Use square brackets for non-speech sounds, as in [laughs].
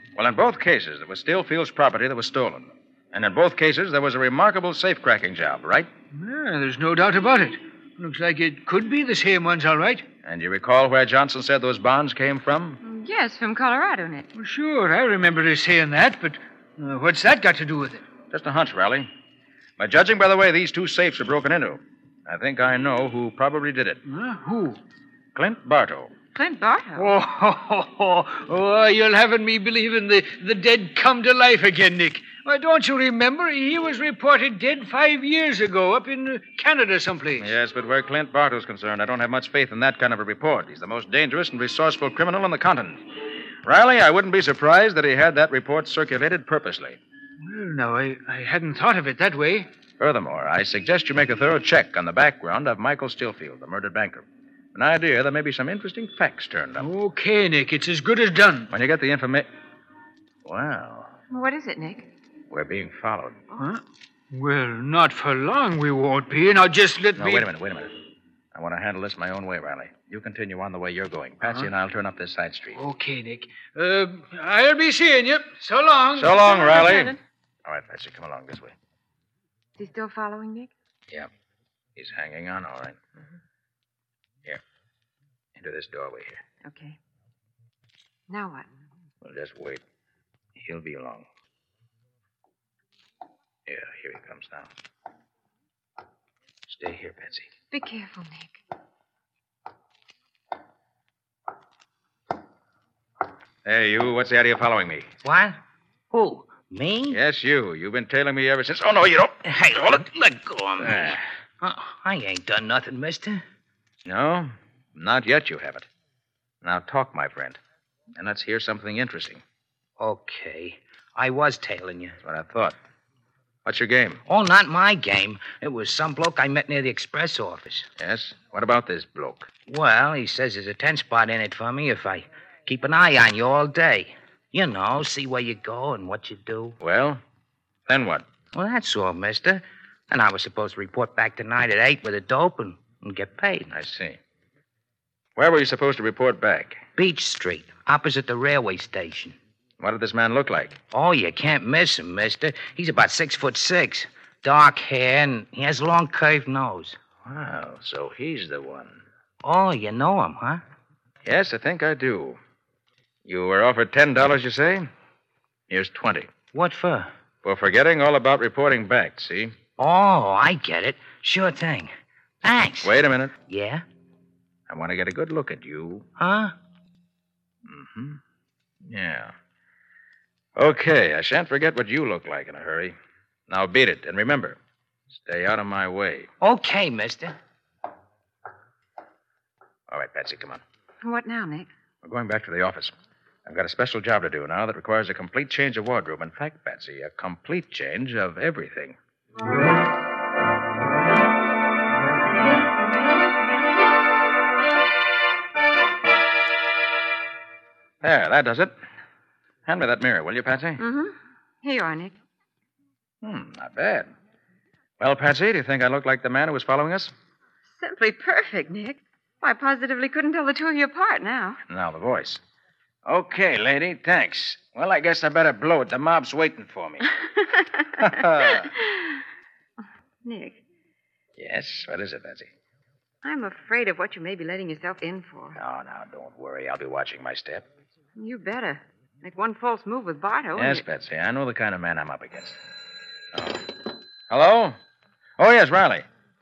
Well, in both cases, it was Stillfield's property that was stolen. And in both cases, there was a remarkable safe cracking job, right? Yeah, there's no doubt about it. Looks like it could be the same ones, all right. And you recall where Johnson said those bonds came from? Yes, from Colorado, Nick. Well, sure, I remember his saying that, but uh, what's that got to do with it? Just a hunch, Riley. But judging by the way these two safes were broken into, I think I know who probably did it. Huh? Who? [laughs] Clint Bartle. Clint Bartle. Oh, ho, ho, ho. oh you're having me believing the, the dead come to life again, Nick. Why, don't you remember? He was reported dead five years ago up in uh, Canada someplace. Yes, but where Clint Bartle's concerned, I don't have much faith in that kind of a report. He's the most dangerous and resourceful criminal on the continent. Riley, I wouldn't be surprised that he had that report circulated purposely. Well, no, I, I hadn't thought of it that way. Furthermore, I suggest you make a thorough check on the background of Michael Stillfield, the murdered banker. An idea there may be some interesting facts turned up. Okay, Nick, it's as good as done. When you get the information. Well, What is it, Nick? we're being followed. Huh? Well, not for long we won't be. Now, just let Now, me. wait a minute, wait a minute. I want to handle this my own way, Riley. You continue on the way you're going. Patsy and I'll turn up this side street. Okay, Nick. Uh, I'll be seeing you. So long. So long, Riley. Lieutenant. All right, Patsy, come along this way. Is he still following Nick? Yeah. He's hanging on, all right. Mm-hmm. Here. Into this doorway here. Okay. Now what? Well, just wait. He'll be along. Yeah, here he comes now. Stay here, Patsy. Be careful, Nick. Hey, you, what's the idea of following me? What? Who? Me? Yes, you. You've been tailing me ever since. Oh, no, you don't. Hey, let, let go of me. Ah, Uh, I ain't done nothing, mister. no, not yet, you haven't. Now talk, my friend, and let's hear something interesting. Okay. I was tailing you. That's what I thought. What's your game? Oh, not my game. It was some bloke I met near the express office. Yes? What about this bloke? Well, he says there's a ten spot in it for me if I keep an eye on you all day. You know, see where you go and what you do. Well, then what? Well, that's all, mister. And I was supposed to report back tonight at 8 with a dope and, and get paid. I see. Where were you supposed to report back? Beach Street, opposite the railway station. What did this man look like? Oh, you can't miss him, mister. He's about six foot six. Dark hair, and he has a long curved nose. Wow, so he's the one. Oh, you know him, huh? Yes, I think I do. You were offered ten dollars, you say? Here's twenty. What for? For forgetting all about reporting back, see? Oh, I get it. Sure thing. Thanks. Wait a minute. Yeah? I want to get a good look at you. Huh? Mm-hmm. Yeah. Okay, I shan't forget what you look like in a hurry. Now beat it, and remember, stay out of my way. Okay, mister. All right, Patsy, come on. What now, Nick? We're going back to the office. I've got a special job to do now that requires a complete change of wardrobe. In fact, Patsy, a complete change of everything. There, that does it. Hand me that mirror, will you, Patsy? Mm-hmm. Here you are, Nick. Hmm, not bad. Well, Patsy, do you think I look like the man who was following us? Simply perfect, Nick. Why, I positively couldn't tell the two of you apart now. Now the voice. Okay, lady, thanks. Well, I guess I better blow it. The mob's waiting for me. [laughs] Nick, yes, what is it, Patsy? I'm afraid of what you may be letting yourself in for. No, no, don't worry. I'll be watching my step. You better. Make one false move with Bartow. and yes, you- Patsy, I know the kind of man I'm up against. Oh. Hello? Oh, yes, Riley.